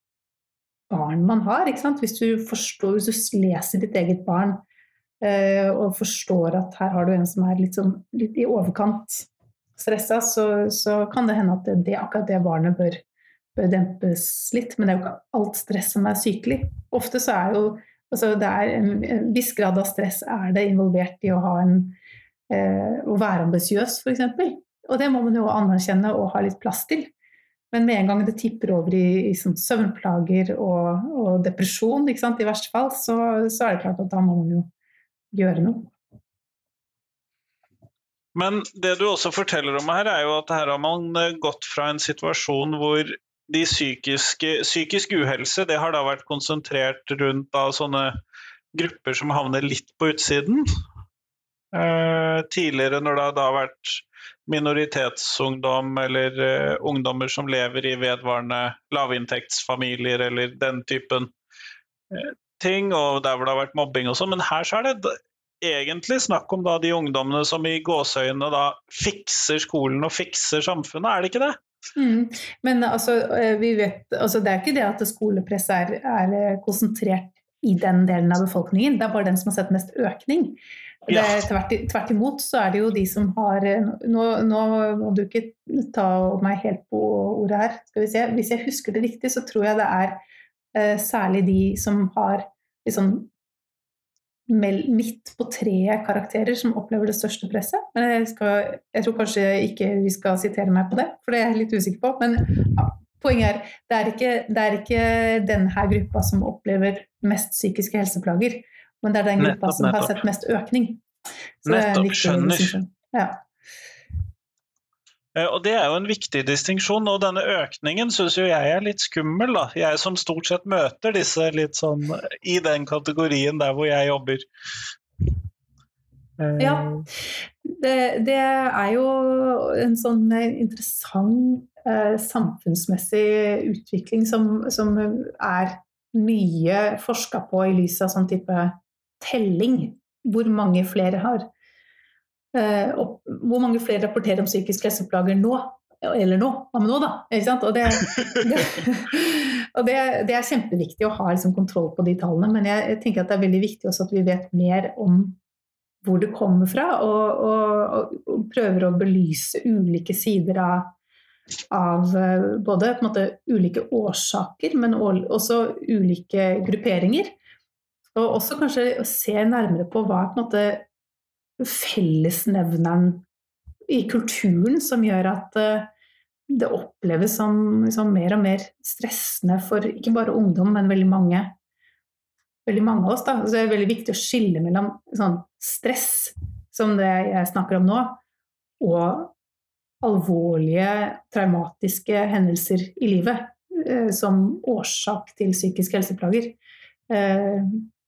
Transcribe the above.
barn man har. Hvis du, forstår, hvis du leser ditt eget barn eh, og forstår at her har du en som er litt, sånn, litt i overkant stressa, så, så, kan det hende at det, det, akkurat det barnet bør, bør, dempes litt. Men det er jo ikke alt stress som er sykelig. Ofte så er jo altså det er en, en viss grad av stress er det involvert i å, en, eh, å være ambisiøs, f.eks. Og det må man jo anerkjenne og ha litt plass til. Men med en gang det tipper over i, i sånn søvnplager og, og depresjon, i verste fall, så, så, er det klart at da må man jo gjøre noe. Men det du også forteller om her, er jo at her har man eh, gått fra en situasjon hvor de psykiske, psykisk uhelse det har da vært konsentrert rundt da sånne grupper som havner litt på utsiden. Eh, tidligere, når det har vært minoritetsungdom eller uh, ungdommer som lever i vedvarende lavinntektsfamilier eller den typen uh, ting, og der hvor det har vært mobbing og sånn. Men her så er det egentlig snakk om da de ungdommene som i gåseøynene da fikser skolen og fikser samfunnet, er det ikke det? Mm. Men altså, eh, vi vet, altså, det er ikke det at skolepress er, er konsentrert i den delen av befolkningen, det er bare den som har sett mest økning. Det er tvert, tvert imot så er det jo de som har Nå, nå må du ikke ta meg helt på ordet her. Skal vi se. Hvis jeg husker det riktig, så tror jeg det er eh, særlig de som har liksom midt på treet karakterer som opplever det største presset. Men jeg, skal, jeg, tror kanskje ikke vi skal sitere meg på det, for det er jeg litt usikker på. Men ja, poenget er det er ikke, det er ikke denne gruppa som opplever mest psykiske helseplager. Men det er den gruppa nettopp, som har sett mest økning. Så nettopp, skjønner. Ja. Eh, og Det er jo en viktig distinksjon, og denne økningen syns jeg er litt skummel. da. Jeg som stort sett møter disse litt sånn i den kategorien der hvor jeg jobber. Ja, det, det er jo en sånn interessant eh, samfunnsmessig utvikling som, som er mye forska på i lys av sånn type telling, hvor mange flere har. Og hvor mange flere rapporterer om psykisk helseplager nå? Eller nå, med nå, da? Og, det, det, og det, det, er kjempeviktig å ha liksom, kontroll på de tallene, men jeg, tenker at det er veldig viktig også at vi vet mer om hvor det kommer fra, og, og, og prøver å belyse ulike sider av, av eh, både måte, ulike årsaker, men også ulike grupperinger. Og også kanskje å se nærmere på hva på måte fellesnevneren i kulturen som gjør at uh, det oppleves som liksom, mer og mer stressende for ikke bare ungdom, men veldig mange, veldig mange av oss. Da. Så det er veldig viktig å skille mellom sånn, stress, som det jeg snakker om nå, og alvorlige, traumatiske hendelser i livet uh, som årsak til psykiske helseplager.